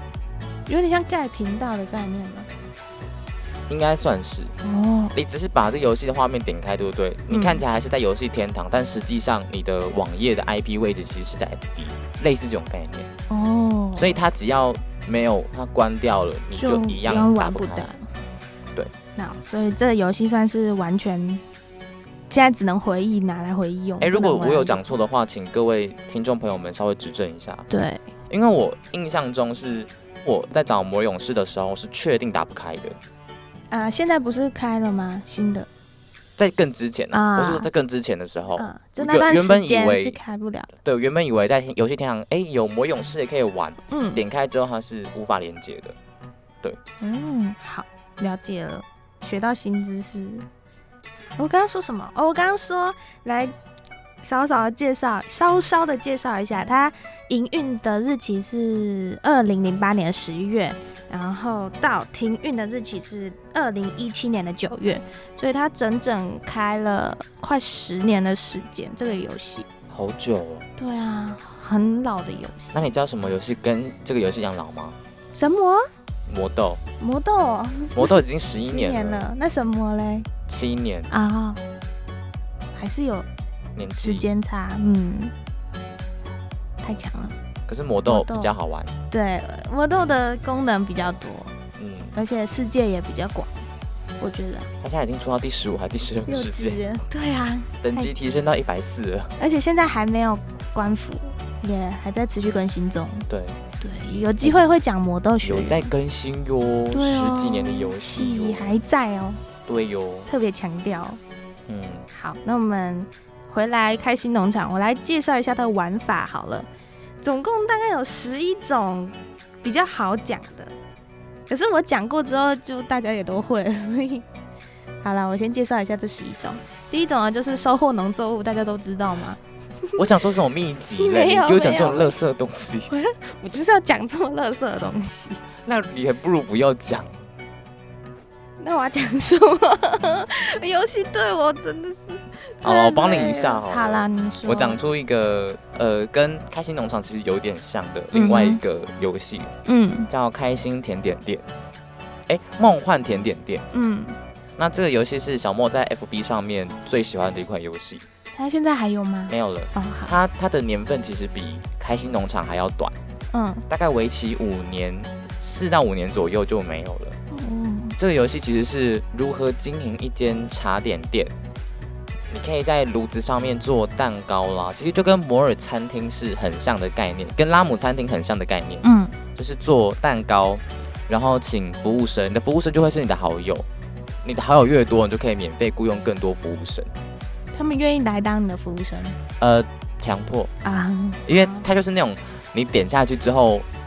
有点像盖频道的概念吧。应该算是。哦，你只是把这游戏的画面点开，对不对？你嗯看起来还是在游戏天堂，但实际上你的网页的 IP 位置其实是在 FB，类似这种概念。哦，所以它只要没有它关掉了，你就一样永远打玩不不开得。。对，那所以这个游戏算是完全，现在只能回忆拿来回忆用。哎、如果不能我有玩讲，错的话，请各位听众朋友们稍微指正一下，对，因为我印象中是我在找魔勇士的时候是确定打不开的，啊，现在不是开了吗？新的，在更之前啊，啊我是说在更之前的时候，嗯，就哦原那段原本时以间为是开不了的。对，原本以为在游戏天堂，哎、有魔勇士也可以玩，嗯，点开之后它是无法连接的。嗯，好，了解了，学到新知识。我刚刚说什么？哦，我刚刚说来稍稍的介绍，稍稍的介绍一下，它营运的日期是二零零八年十一月，然后到停运的日期是二零一七年的九月，所以它整整开了快十年的时间。这个游戏，好久哦，对啊，很老的游戏那。你知道什么游戏跟这个游戏一样老吗？神魔 魔豆，魔豆哦，魔豆已经十一十年年了，了，那神魔嘞？七年啊、还是有年纪时。间差，嗯，太强了。可是魔豆魔豆比较好玩，对，魔豆的功能比较多，嗯，而且世界也比较广，我觉得它现在已经出到第十五还第十六个幼世稚界，园对啊，等级提升到一百四了。而且现在还没有官服，也还在持续更新中。对，对，有机会会讲魔豆学有院在更新哟，对哦十几年的游戏戏哟，还在哦，对哟，特别强调。嗯，好，那我们回来开心农场，我来介绍一下它的玩法好了。总共大概有十一种比较好讲的，可是我讲过之后，就大家也都会了，所以好了，我先介绍一下这十一种。第一种呢，就是收获农作物，大家都知道嘛。我想说什么秘籍 嘞？没你有给我讲这没有种垃圾东西，我就是要讲这么垃圾的东西， 那你还不如不要讲。那我要讲什么？ 游戏对我真的是好了，我帮你一下好了。好啦，你说。我讲出一个呃，跟开心农场其实有点像的另外一个游戏，嗯叫开心甜点店，哎，梦幻甜点店。嗯，那这个游戏是小莫在 FB 上面最喜欢的一款游戏，它现在还有吗？没有了。哦，好，它它的年份其实比开心农场还要短，嗯大概为期五年，四到五年左右就没有了。嗯。这个游戏其实是如何经营一间茶点店。你可以在炉子上面做蛋糕啦，其实就跟摩尔餐厅是很像的概念，跟拉姆餐厅很像的概念，嗯就是做蛋糕，然后请服务生，你的服务生就会是你的好友，你的好友越多，你就可以免费雇佣更多服务生，，他们愿意来当你的服务生呃，强迫，啊，，因为它就是那种你点下去之后，